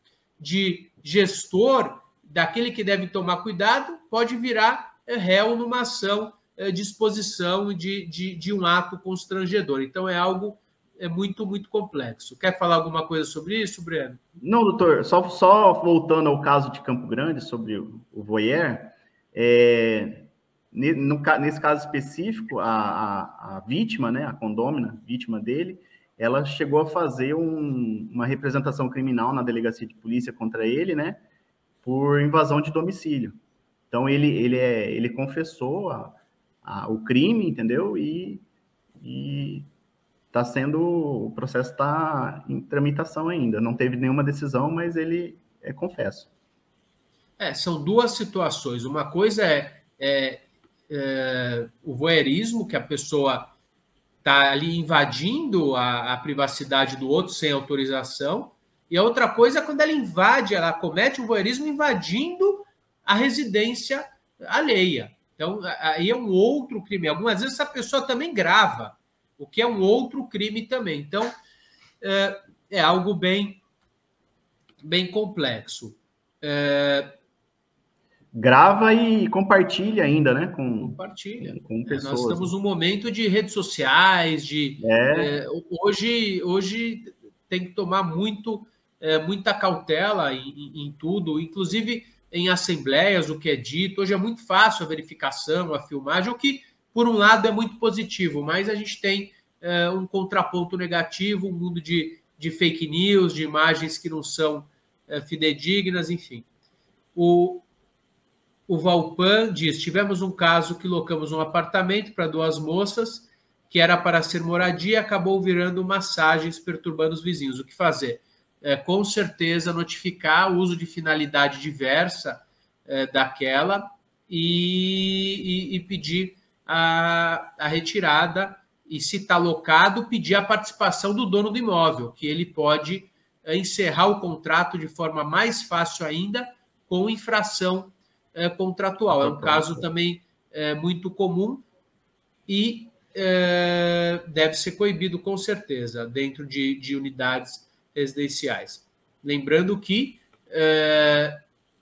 de gestor, daquele que deve tomar cuidado, pode virar é, réu numa ação é, de exposição de, de, de um ato constrangedor. Então, é algo é muito, muito complexo. Quer falar alguma coisa sobre isso, Breno? Não, doutor, só, só voltando ao caso de Campo Grande, sobre o, voyeur, é, nesse caso específico, a, a, a, vítima, né, a condômina, vítima dele, ela chegou a fazer um, uma representação criminal na delegacia de polícia contra ele, né, por invasão de domicílio. Então, ele, ele, é, ele confessou a, a, o crime, entendeu? E, e está sendo, o processo está em tramitação ainda. Não teve nenhuma decisão, mas ele é confesso. É, são duas situações. Uma coisa é, é, é o voyeurismo, que a pessoa está ali invadindo a, a, privacidade do outro sem autorização. E a outra coisa é quando ela invade, ela comete o voyeurismo invadindo a residência alheia. Então, aí é um outro crime. Algumas vezes essa pessoa também grava o que é um outro crime também. Então, é, é algo bem, bem complexo. É... Grava e compartilha ainda, né? Com, compartilha. Com pessoas. É, nós estamos num momento de redes sociais, de é. é. hoje, hoje tem que tomar muito, muita cautela em, em, tudo, inclusive em assembleias, o que é dito. Hoje é muito fácil a verificação, a filmagem, o que por um lado, é muito positivo, mas a gente tem é, um contraponto negativo, um mundo de, de fake news, de imagens que não são é, fidedignas, enfim. O, o Valpan diz: tivemos um caso que locamos um apartamento para duas moças, que era para ser moradia, acabou virando massagens, perturbando os vizinhos. O que fazer? É, com certeza notificar o uso de finalidade diversa é, daquela e, e, e pedir a, a retirada e se está locado, pedir a participação do dono do imóvel, que ele pode é, encerrar o contrato de forma mais fácil ainda com infração é, contratual. É um caso também é, muito comum e é, deve ser coibido com certeza dentro de, de unidades residenciais. Lembrando que é,